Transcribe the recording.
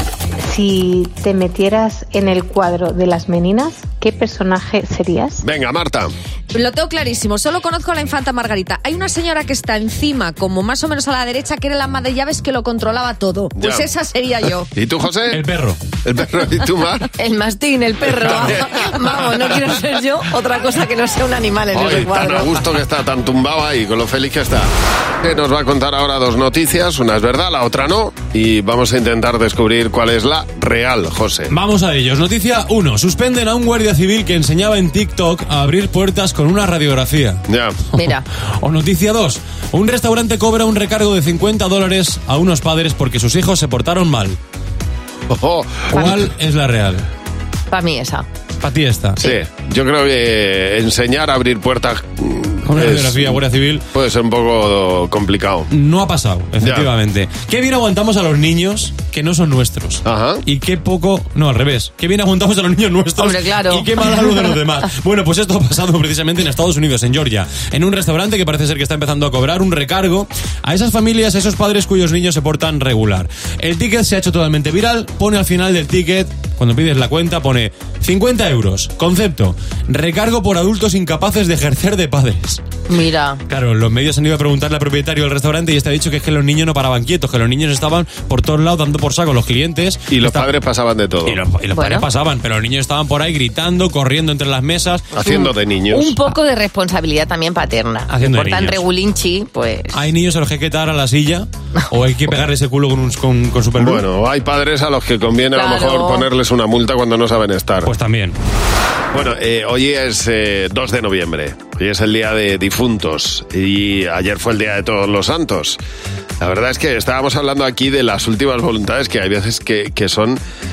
Si te metieras en el cuadro de las meninas, ¿qué personaje serías? Venga, Marta. Lo tengo clarísimo, solo conozco a la infanta Margarita. Hay una señora que está encima, como más o menos a la derecha, que era la ama de llaves que lo controlaba todo. Pues Ya. esa sería yo. ¿Y tú, José? El perro. El perro. ¿Y tú, Mar? El mastín, el perro. Vamos, no quiero ser yo otra cosa que no sea un animal en Ay, ese tan a cuadro. gusto que está, tan tumbado ahí, con lo feliz que está. Que nos va a contar ahora dos noticias, una es verdad, la otra no, y vamos a intentar descubrir cuál es la real, José. Vamos a ellos. Noticia 1. Suspenden a un guardia civil que enseñaba en TikTok a abrir puertas con una radiografía. Ya. Mira. O noticia 2. Un restaurante cobra un recargo de 50 dólares a unos padres porque sus hijos se portaron mal. ¿Cuál es la real? Para mí esa. Para ti esta. Sí, yo creo que enseñar a abrir puertas... mm, Una es- radiografía, Guardia Civil. Puede ser un poco complicado. No ha pasado, efectivamente. Qué bien aguantamos a los niños que no son nuestros. Y qué poco. No, al revés. Qué bien aguantamos a los niños nuestros. Hombre, claro. Y qué mala luz de los demás. Bueno, pues esto ha pasado precisamente en Estados Unidos, en Georgia. En un restaurante que parece ser que está empezando a cobrar un recargo a esas familias, a esos padres cuyos niños se portan regular. El ticket se ha hecho totalmente viral. Pone al final del ticket, cuando pides la cuenta, pone 50 euros. Concepto: recargo por adultos incapaces de ejercer de padres. Mira. Claro, los medios han ido a preguntarle al propietario del restaurante y este ha dicho que es que los niños no paraban quietos, que los niños estaban por todos lados dando por saco los clientes. Y los padres pasaban de todo. Y los, y los padres pasaban, pero los niños estaban por ahí gritando, corriendo entre las mesas. Haciendo de niños. Un poco de responsabilidad también paterna. Haciendo de Por tan niños. regulinchi, pues. Hay niños a los que hay que atar a la silla o hay que pegarles el culo con, un, con, con superglue. Bueno, hay padres a los que conviene a lo Claro. mejor ponerles una multa cuando no saben estar. Pues también. Bueno, eh, hoy es eh, 2 de noviembre. Hoy es el día de difuntos y ayer fue el día de todos los santos. La verdad es que estábamos hablando aquí de las últimas voluntades que hay veces que, que son